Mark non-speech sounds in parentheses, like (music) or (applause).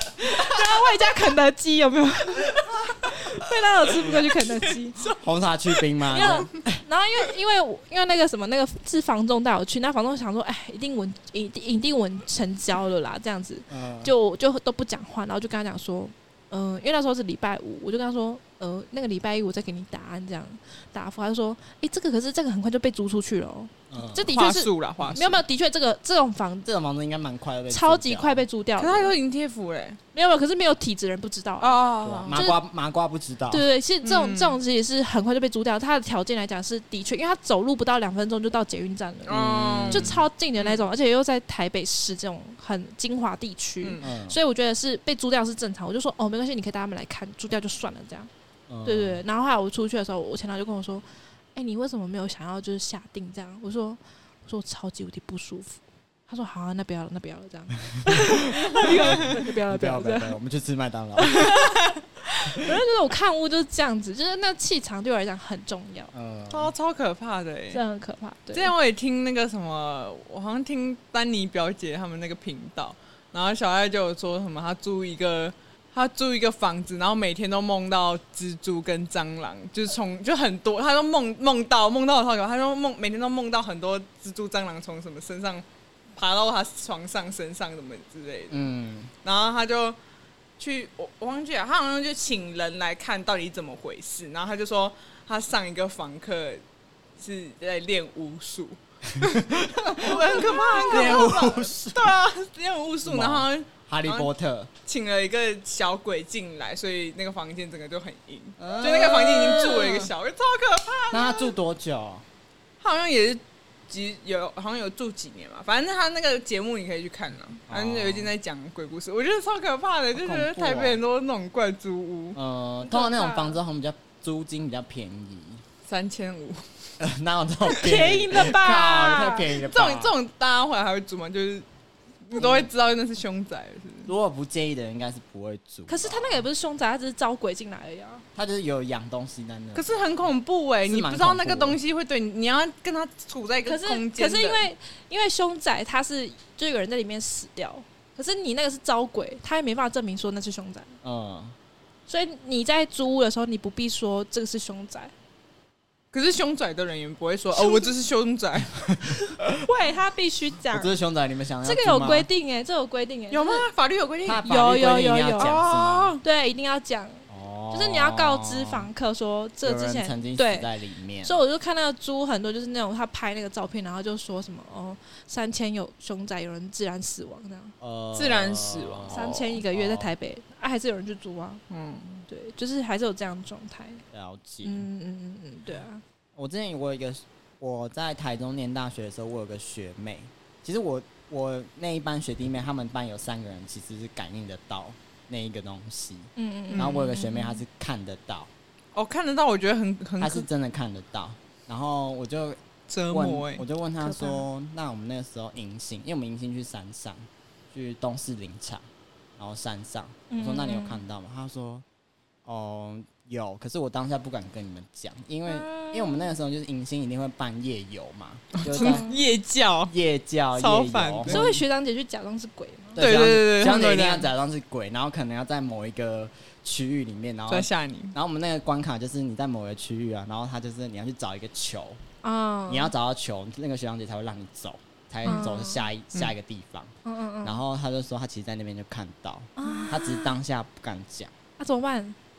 然后外加肯德基有没 (laughs) 有？麦当劳吃不过去肯德基，红茶去冰吗因为？然后因为因为我因为那个什么那个是房东带我去，那房东想说，哎，一定稳一定一定稳成交了啦，这样子嗯就就都不讲话，然后就跟他讲说，嗯、因为那时候是礼拜五，我就跟他说，呃，那个礼拜一我再给你答案这样答复，他就说，哎，这个可是这个很快就被租出去了、哦，嗯这的确话是术啦，啊话术没有没有，的确这个这种房这种房子应该蛮快被超级快被被租掉可了是，他都已经贴欸符嘞。没有没有，可是没有体质人不知道啊。哦，麻瓜麻瓜不知道，对对，其实这种、嗯这种其实是很快就被租掉。它的条件来讲是的确，因为它走路不到两分钟就到捷运站了，哦嗯，就超近的那种，而且又在台北市这种很精华地区，嗯嗯，所以我觉得是被租掉是正常。我就说哦，没关系，你可以带他们来看，租掉就算了这样。嗯对对，对，然后后来我出去的时候，我前男友就跟我说：“哎、你为什么没有想要就是下定这样？”我说：“我说我超级无敌不舒服。”他说：“好、啊，那不要了，那不要了，这 (laughs) 样， (laughs) 那不要了，不不要要了，不这样要，。不要我们去吃麦 (laughs) 当劳。反正就是我看屋就是这样子，就是那气场对我来讲很重要，嗯，超哦超可怕的欸。这很可怕。对，之前我也听那个什么，我好像听丹尼表姐他们那个频道，然后小爱就有说什么，她租一个，她租一个房子，然后每天都梦到蜘蛛跟蟑螂，就是从就很多，她都梦梦到梦到好久，她说梦每天都梦到很多蜘蛛蟑螂从什么身上爬到她床上身上什么之类的。嗯，然后他就去，我我忘记了，他好像就请人来看到底怎么回事。然后他就说，他上一个房客是在练巫术，很可怕，很可猎怕。 (laughs) 物是对啊，练巫术，哇然后哈利波特，请了一个小鬼进来，所以那个房间整个就很阴，嗯就那个房间已经住了一个小鬼，超可怕。那他住多久？他好像也是几有，好像有住几年嘛。反正他那个节目你可以去看了，反正有一天在讲鬼故事，我觉得超可怕的，就觉得哦好恐怖哦台北很多那种怪租屋，呃，通常那种房子好像比较租金比较便宜， (laughs) 三千五，呃哪有这种便宜了吧？ (laughs) 靠太便宜了这吧种这种大家回来还会租吗？就是你都会知道那是凶宅，是不是？如果不介意的人，应该是不会住。可是他那个也不是凶宅，他只是招鬼进来而已啊。他就是有养东西在那。可是很恐怖哎、是你不蛮知道那个恐怖的东西会对你，你要跟他处在一个可是空间可的。是因为因为凶宅他是就有人在里面死掉，可是你那个是招鬼，他也没办法证明说那是凶宅。嗯，所以你在租屋的时候，你不必说这个是凶宅，可是凶宅的人也不会说哦，我这是凶宅，会他必须我讲这。是熊仔，你们想要这个住有吗规，定哎、这有规定哎、 (laughs) 有吗？法律有规定他的法律有规定有一定有要讲是吗？对，一定要讲，哦就是你要告知房客说这有之人前曾经死对在里面，所以我就看那个猪很多，就是那种他拍那个照片，然后就说什么哦，三千有凶宅，有人自然死亡这样，呃自然死亡三千一个月在台哦北，啊，还是有人去租啊， (laughs) 嗯。对，就是还是有这样的状态。了解。嗯嗯嗯嗯，对啊，我之前我有一个我在台中念大学的时候，我有个学妹，其实我我那一班学弟妹，他们班有三个人其实是感应得到那一个东西，嗯嗯嗯，然后我有个学妹，她是看得到，哦，看得到，我觉得很很她是真的看得到。然后我就折问磨哎、，我就问她欸可怕说：“那我们那个时候迎新，因为我们迎新去山上，去东势林场，然后山上，我说嗯那你有看到吗？”她说：“哦，有，可是我当下不敢跟你们讲，因为嗯因为我们那个时候就是迎新一定会办夜游嘛，就是在从夜教，夜教哦超夜烦游的，所以学长姐去假装是鬼吗？对对对对这样他子们一定要都假装是鬼，然后可能要在某一个区域里面，然后在吓你，然后我们那个关卡就是你在某个区域啊，然后他就是你要去找一个球，嗯啊，你要找到球，那个学长姐才会让你走，才能走下一下一个地方。嗯嗯嗯，然后他就说他其实在那边就看到，啊他只是当下不敢讲，那怎么办？